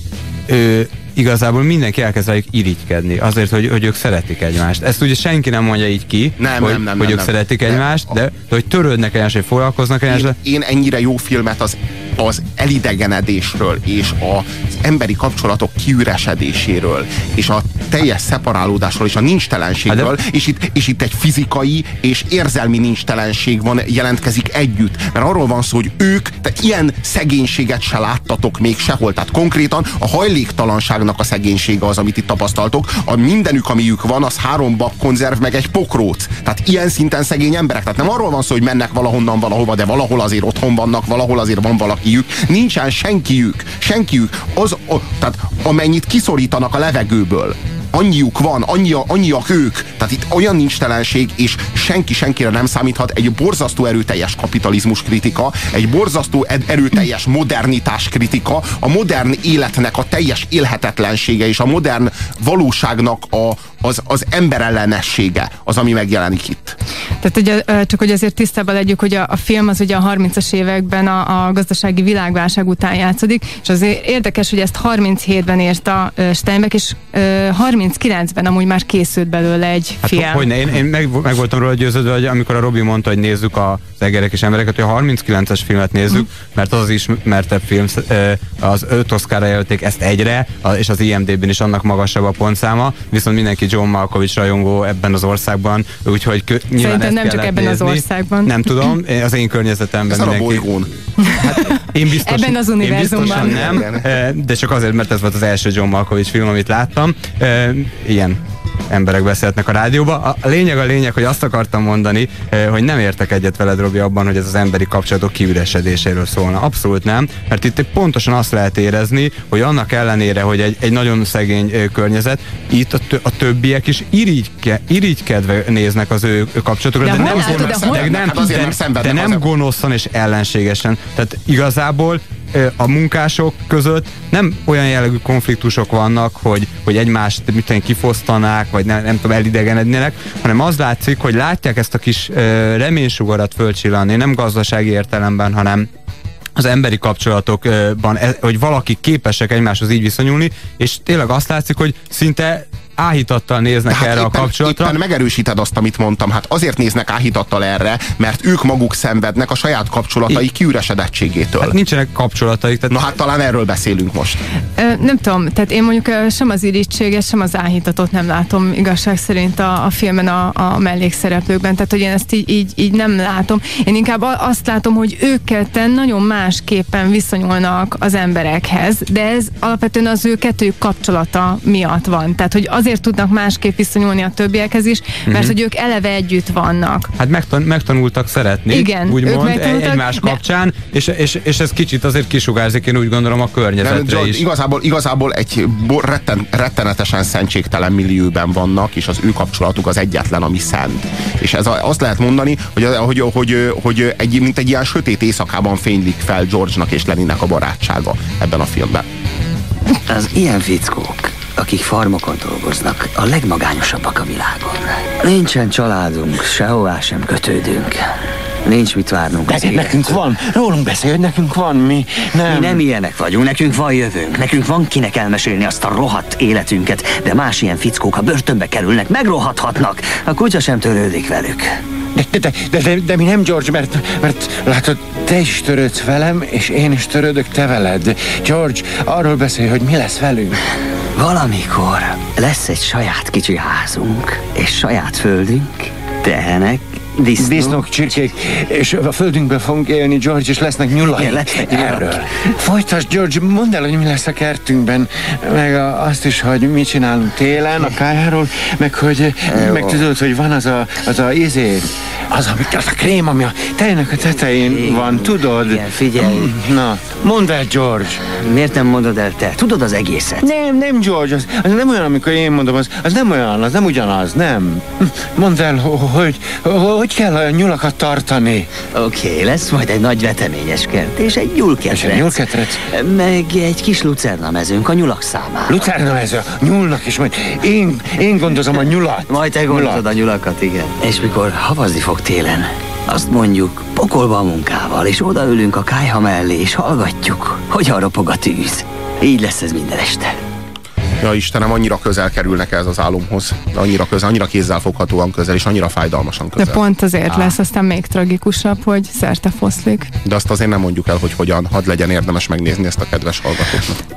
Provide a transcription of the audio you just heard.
ö, igazából mindenki elkezd rájuk irigykedni, azért, hogy, hogy ők szeretik egymást. Ezt ugye senki nem mondja így ki, nem, hogy, nem, nem, hogy nem, ők nem. szeretik egymást, de, de hogy törődnek egymást, hogy foglalkoznak egymást. Én, én ennyire jó filmet az az elidegenedésről, és az emberi kapcsolatok kiüresedéséről, és a teljes szeparálódásról, és a nincstelenségről, hát és, itt, és itt egy fizikai és érzelmi nincstellenség van, jelentkezik együtt. Mert arról van szó, hogy ők, tehát ilyen szegénységet se láttatok még sehol. Tehát konkrétan a hajléktalanságnak a szegénysége az, amit itt tapasztaltok. A mindenük, amiük van, az három bab konzerv, meg egy pokróc. Tehát ilyen szinten szegény emberek. Tehát nem arról van szó, hogy mennek valahonnan valahova, de valahol azért otthon vannak, valahol azért van valakiük. Nincsen senkiük, senkiük. Az, a, tehát amennyit kiszorítanak a levegőből, annyiuk van, annyi, annyiak ők. Tehát itt olyan nincstelenség, és senki senkire nem számíthat. Egy borzasztó erőteljes kapitalizmus kritika, egy borzasztó erőteljes modernitás kritika, a modern életnek a teljes élhetetlensége és a modern valóságnak a, az, az emberellenessége az, ami megjelenik itt. Tehát ugye, csak hogy azért tisztában legyük, hogy a, a film az ugye a 30-as években a, a gazdasági világválság után játszódik, és azért érdekes, hogy ezt 37-ben írta Steinbeck, és 39-ben amúgy már készült belőle egy hát, film. Hogy ne, én, én meg, meg voltam róla győződve, hogy amikor a Robi mondta, hogy nézzük a egerek és embereket, hogy a 39-es filmet nézzük, mm. mert az az ismertebb film, az öt Oscarra jelölték ezt egyre, és az IMDb-n is annak magasabb a pontszáma, viszont mindenki John Malkovich rajongó ebben az országban, úgyhogy Szerintem nem csak ebben nézni. az országban. Nem tudom, az én környezetemben Ez mindenki. a bolygón. Hát, én biztos, ebben az univerzumban. Én nem, de csak azért, mert ez volt az első John Malkovich film, amit láttam. Ilyen emberek beszélhetnek a rádióba. A lényeg a lényeg, hogy azt akartam mondani, eh, hogy nem értek egyet veled, Robi, abban, hogy ez az emberi kapcsolatok kiüresedéséről szólna. Abszolút nem, mert itt pontosan azt lehet érezni, hogy annak ellenére, hogy egy, egy nagyon szegény eh, környezet, itt a, a többiek is irigyke, irigykedve néznek az ő kapcsolatokra, de, de, nem, gonosz, de, de, nem, hát de, de nem gonoszan és ellenségesen. Tehát igazából a munkások között nem olyan jellegű konfliktusok vannak, hogy, hogy egymást mit kifosztanák, vagy nem, nem tudom, elidegenednének, hanem az látszik, hogy látják ezt a kis reménysugarat fölcsillanni, nem gazdasági értelemben, hanem az emberi kapcsolatokban, e, hogy valaki képesek egymáshoz így viszonyulni, és tényleg azt látszik, hogy szinte áhítattal néznek hát erre éppen, a kapcsolatra. Éppen megerősíted azt, amit mondtam. Hát azért néznek áhítattal erre, mert ők maguk szenvednek a saját kapcsolatai kiüresedettségétől. Hát nincsenek kapcsolataik. Tehát... Na hát talán erről beszélünk most. Ö, nem tudom, tehát én mondjuk sem az irítséget, sem az áhítatot nem látom igazság szerint a, a filmen a, a mellékszereplőkben. Tehát, hogy én ezt így, így, így nem látom. Én inkább azt látom, hogy ők ketten nagyon másképpen viszonyulnak az emberekhez, de ez alapvetően az ő kettőjük kapcsolata miatt van. Tehát, hogy az azért tudnak másképp viszonyulni a többiekhez is, mert uh-huh. hogy ők eleve együtt vannak. Hát megtan- megtanultak szeretni, Igen, úgymond egymás kapcsán, és, és, és ez kicsit azért kisugárzik, én úgy gondolom a környezetre De, is. Igazából, igazából egy retten, rettenetesen szentségtelen millióben vannak, és az ő kapcsolatuk az egyetlen, ami szent. És ez a, azt lehet mondani, hogy, hogy, hogy, hogy egy, mint egy ilyen sötét éjszakában fénylik fel George-nak és Leninnek a barátsága ebben a filmben. Az ilyen fickók akik farmokon dolgoznak, a legmagányosabbak a világon. Nincsen családunk, sehová sem kötődünk. Nincs mit várnunk az Nekünk van, rólunk beszél, hogy nekünk van, mi nem. Mi nem ilyenek vagyunk, nekünk van jövőnk, nekünk van kinek elmesélni azt a rohadt életünket, de más ilyen fickók, ha börtönbe kerülnek, megrohadhatnak. A kutya sem törődik velük. De, de, de, de, de, mi nem, George, mert, mert látod, te is törődsz velem, és én is törődök te veled. George, arról beszélj, hogy mi lesz velünk. Valamikor lesz egy saját kicsi házunk, és saját földünk, tehenek, Disznók. Disznók, csirkék, és a földünkben fogunk élni, George, és lesznek nyulai. Igen, lesznek Erről. Folytasd, George, mondd el, hogy mi lesz a kertünkben, meg a, azt is, hogy mit csinálunk télen a kájáról, meg hogy, Jó. meg tudod, hogy van az a, az a izé, az, ami, az a krém, ami a tejnek a tetején igen, van, tudod? Igen, figyelj. Na, mondd el, George. Miért nem mondod el te? Tudod az egészet? Nem, nem, George, az, az nem olyan, amikor én mondom, az, az nem olyan, az nem ugyanaz, nem. Mondd el, hogy, hogy kell a nyulakat tartani? Oké, okay, lesz majd egy nagy veteményes kert, és egy nyulketrec. És egy nyulketrec? Meg egy kis lucerna mezőnk a nyulak számára. Lucerna mező, nyulnak is, majd én, én gondozom a nyulat. Majd te gondozod nyulat. a nyulakat, igen. És mikor havazni fog télen, azt mondjuk, pokolba a munkával, és odaülünk a kájha mellé, és hallgatjuk, hogy ropog a tűz. Így lesz ez minden este. Ja Istenem, annyira közel kerülnek ez az álomhoz. Annyira közel, annyira kézzelfoghatóan közel, és annyira fájdalmasan közel. De pont azért Á. lesz aztán még tragikusabb, hogy szerte foszlik. De azt azért nem mondjuk el, hogy hogyan, hadd legyen érdemes megnézni ezt a kedves hallgatóknak.